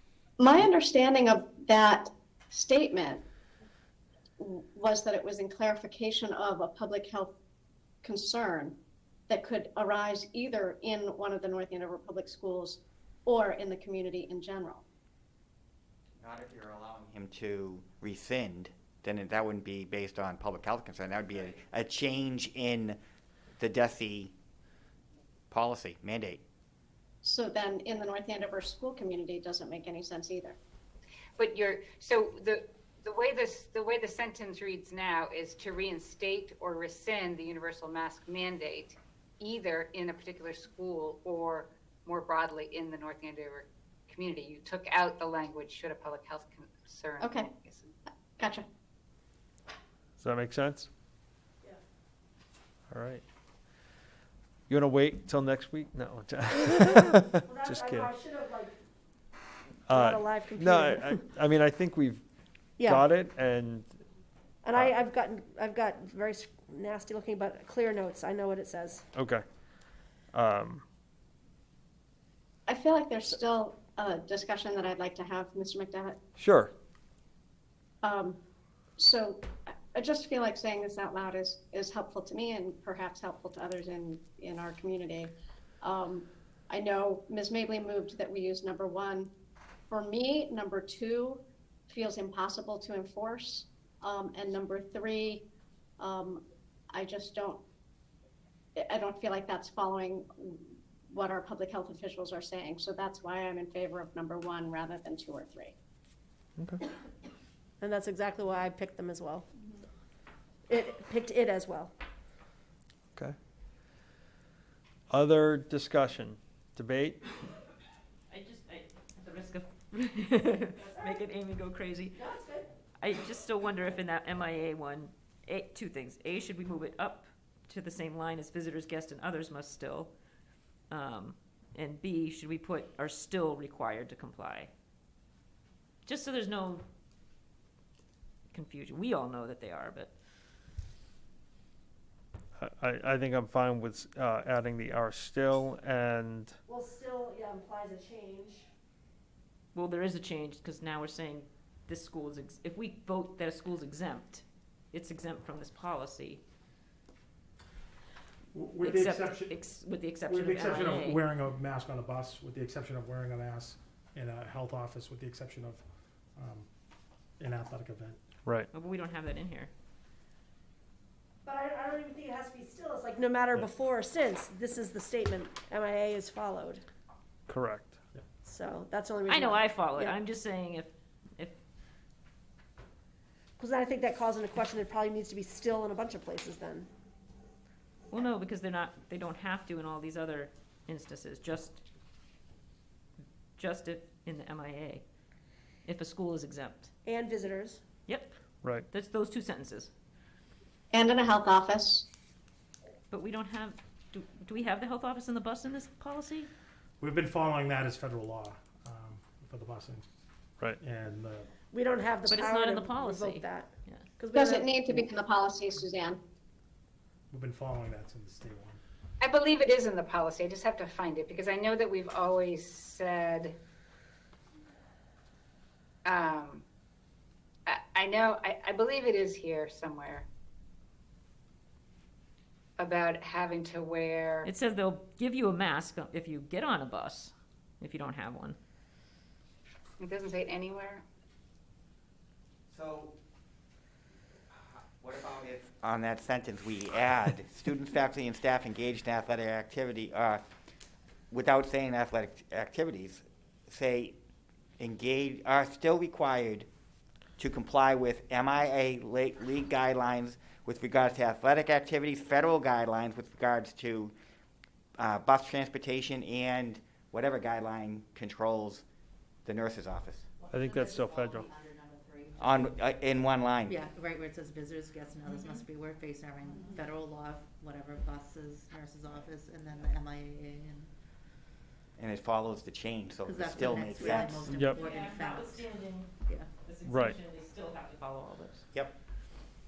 My understanding of that statement w- was that it was in clarification of a public health concern that could arise either in one of the North Andover Public Schools or in the community in general. Not if you're allowing him to rescind, then it- that wouldn't be based on public health concern. That would be a, a change in the DESI policy mandate. So then in the North Andover school community doesn't make any sense either. But you're, so the, the way this, the way the sentence reads now is to reinstate or rescind the universal mask mandate, either in a particular school or more broadly in the North Andover community. You took out the language should a public health concern. Okay. Gotcha. Does that make sense? Yeah. All right. You want to wait till next week? No. Just kidding. brought Uh, a live computer. No, I, I- I mean, I think we've yeah. got it and And I, I've gotten, I've got very s- nasty looking, but clear notes. I know what it says. Okay. Um, I feel like there's still a discussion that I'd like to have, Mr. McDevitt. sure. Um, so I- I just feel like saying this out loud is, is helpful to me and perhaps helpful to others in, in our community. Um, I know Ms. Mably moved that we use number one. For me, number two feels impossible to enforce. Um, and number three, um, I just don't, I- I don't feel like that's following what our public health officials are saying. So that's why I'm in favor of number one rather than two or three. Okay. And that's exactly why I picked them as well. It, picked it as well. Okay. Other discussion, debate? I just, I, at the risk of making Amy go crazy. I just still wonder if in that MIA one, A, two things. A, should we move it up to the same line as visitors, guests, and others must still? Um, and B, should we put are still required to comply? Just so there's no confusion. We all know that they are, but I, I- I think I'm fine with uh, adding the R still and, Well, still, yeah, implies a change. Well, there is a change, because now we're saying this school is, ex- if we vote that a school's exempt, it's exempt from this policy. With the except- exception, ex- With the exception with of the exception of MIA. wearing a mask on a bus, with the exception of wearing a mask in a health office, with the exception of, um, an athletic event. right. Oh, But we don't have that in here. But I, I don't even think it has to be still. It's like no matter before or since, this is the statement MIA is followed. Correct. So that's the only reason. I know I follow it, Yeah. I'm just saying if, if, Because I think that calls into question, it probably needs to be still in a bunch of places then. well, no, because they're not, they don't have to in all these other instances, just, just if, in the MIA, if a school is exempt. And visitors. Yep, Right. that's those two sentences. And in a health office, But we don't have, do, do we have the health office and the bus in this policy? We've been following that as federal law, um, for the busing. Right. And uh, the We don't have the But it's power not to in the policy. revoke that. Yeah. 'Cause we Does don't- it need to be in the policy, Suzanne? We've been following that since day one. I believe it is in the policy. I just have to find it because I know that we've always said. Um, I, I know, I, I believe it is here somewhere. About having to wear, It says they'll give you a mask if you get on a bus, if you don't have one. it doesn't say it anywhere. So, uh, what about if? On that sentence, we add, students, faculty, and staff engaged in athletic activity, uh, without saying athletic activities, say engage, are still required to comply with MIA le- league guidelines with regards to athletic activities, federal guidelines with regards to, uh, bus transportation and whatever guideline controls the nurse's office. I think that's still federal. Under number three. On, uh, in one line. Yeah, right where it says visitors, guests, and others must be aware facing our federal law, whatever buses, nurse's office, and then the MIA and. and it follows the change, so 'cause it that's the still next makes really sense. most Yep. important fact. Yeah. Right. they still have to follow all this. Yep.